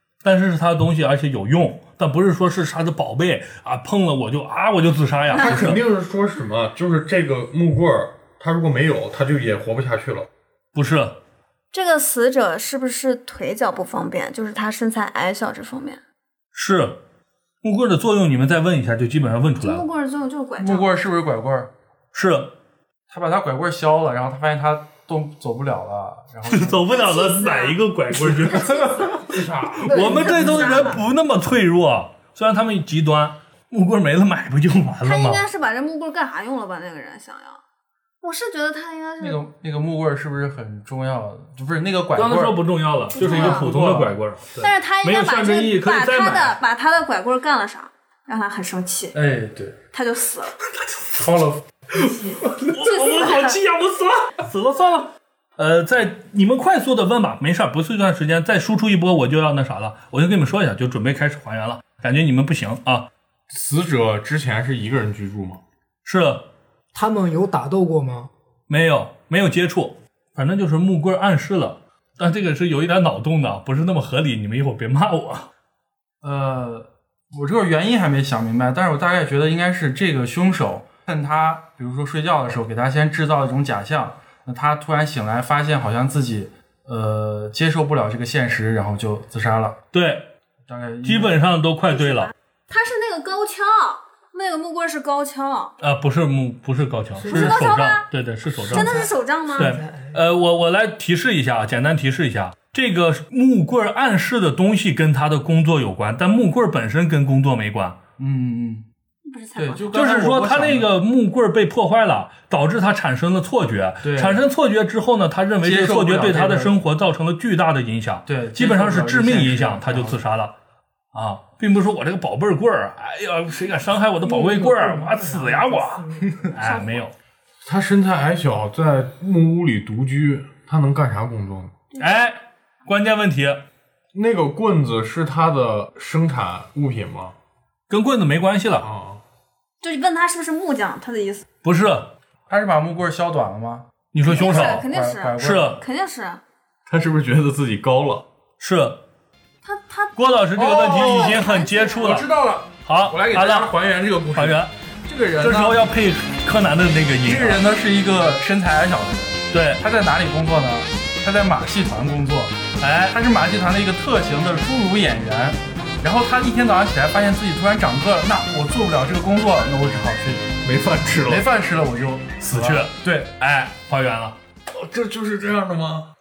但是是他的东西，而且有用，但不是说是他的宝贝啊，碰了我就啊我就自杀呀， 不他 肯是，定是说什么，就是这个木棍儿，他如果没有，他就也活不下去了。不是，这个死者是不是腿脚不方便？就是他身材矮小这方面。是木棍的作用，你们再问一下，就基本上问出这来木了。棍儿作用就是拐木杖。棍儿是不是拐棍儿？是 他把他拐棍儿削了，然后他发现他动走不了了，然后 就走不了了，哪一个拐棍儿？ 自杀。我们啊这头的人不那么脆弱，虽然他们极端，木棍没了买不就完他了应吗？该是把这木棍儿干啥用了吧？那个人想要，我是觉得他应该是那个那个木棍儿是不是很重要？就不是那个拐棍刚才说儿，不重要了，就是一个普通的拐棍儿。对但是他应该把没有象征意义这可以把再他买的把他的拐棍儿干了啥，让他很生气，哎，对，他就死了。超了。我我好气呀、我死了， 死了算了。呃，在你们快速的问吧，没事儿，不是一段时间，再输出一波我就要那啥了，我就跟你们说一下，就准备开始还原了。感觉你们不行啊，死者之前是一个人居住吗？是他们有打斗过吗？没有没有接触，反正就是木棍暗示了，但这个是有一点脑洞的，啊不是那么合理，你们一会儿别骂我。呃，我这个原因还没想明白，但是我大概觉得应该是这个凶手趁他比如说睡觉的时候，给他先制造一种假象，那他突然醒来发现好像自己呃接受不了这个现实，然后就自杀了。对，大概基本上都快对了他是那个高跷，那个木棍儿是高跷，啊，不是木不是高跷，是高跷手杖吗，对对是手杖真，的是手杖吗？对，呃，我我来提示一下，啊，简单提示一下，这个木棍儿暗示的东西跟他的工作有关，但木棍儿本身跟工作没关。嗯嗯，不是才对，高就就是说，他那那个木棍儿被破坏了，导致他产生了错觉。对产生错觉之后呢，他认为这个错觉对他的生活造成了巨大的影响。对基本上是致命影接受不响了，他就自杀了。啊，并不是说我这个宝贝儿棍儿，哎呀，谁敢伤害我的宝贝棍嗯儿，我死呀我！哎，没有，他身材矮小，在木屋里独居，他能干啥工作呢？哎，关键问题那个棍子是他的生产物品吗？跟棍子没关系了，啊，就问他是不是木匠，他的意思不是？他是把木棍儿削短了吗？你说凶手肯定是拐拐棍儿是肯定是他是不是觉得自己高了？是他他郭老师这个问题已经很接触了。哦道了，好，我来给好大家了，还原这个故事。还原。这个人呢，这时候要配柯南的那个音这个啊。人呢是一个身材矮小的人，对，他在哪里工作呢？他在马戏团工作，哎，他是马戏团的一个特型的侏儒演员。然后他一天早上起来，发现自己突然长个了，那我做不了这个工作，那我只好去没饭吃没。饭吃了，我就死死去了。对，哎，还原了。哦这就是这样的吗？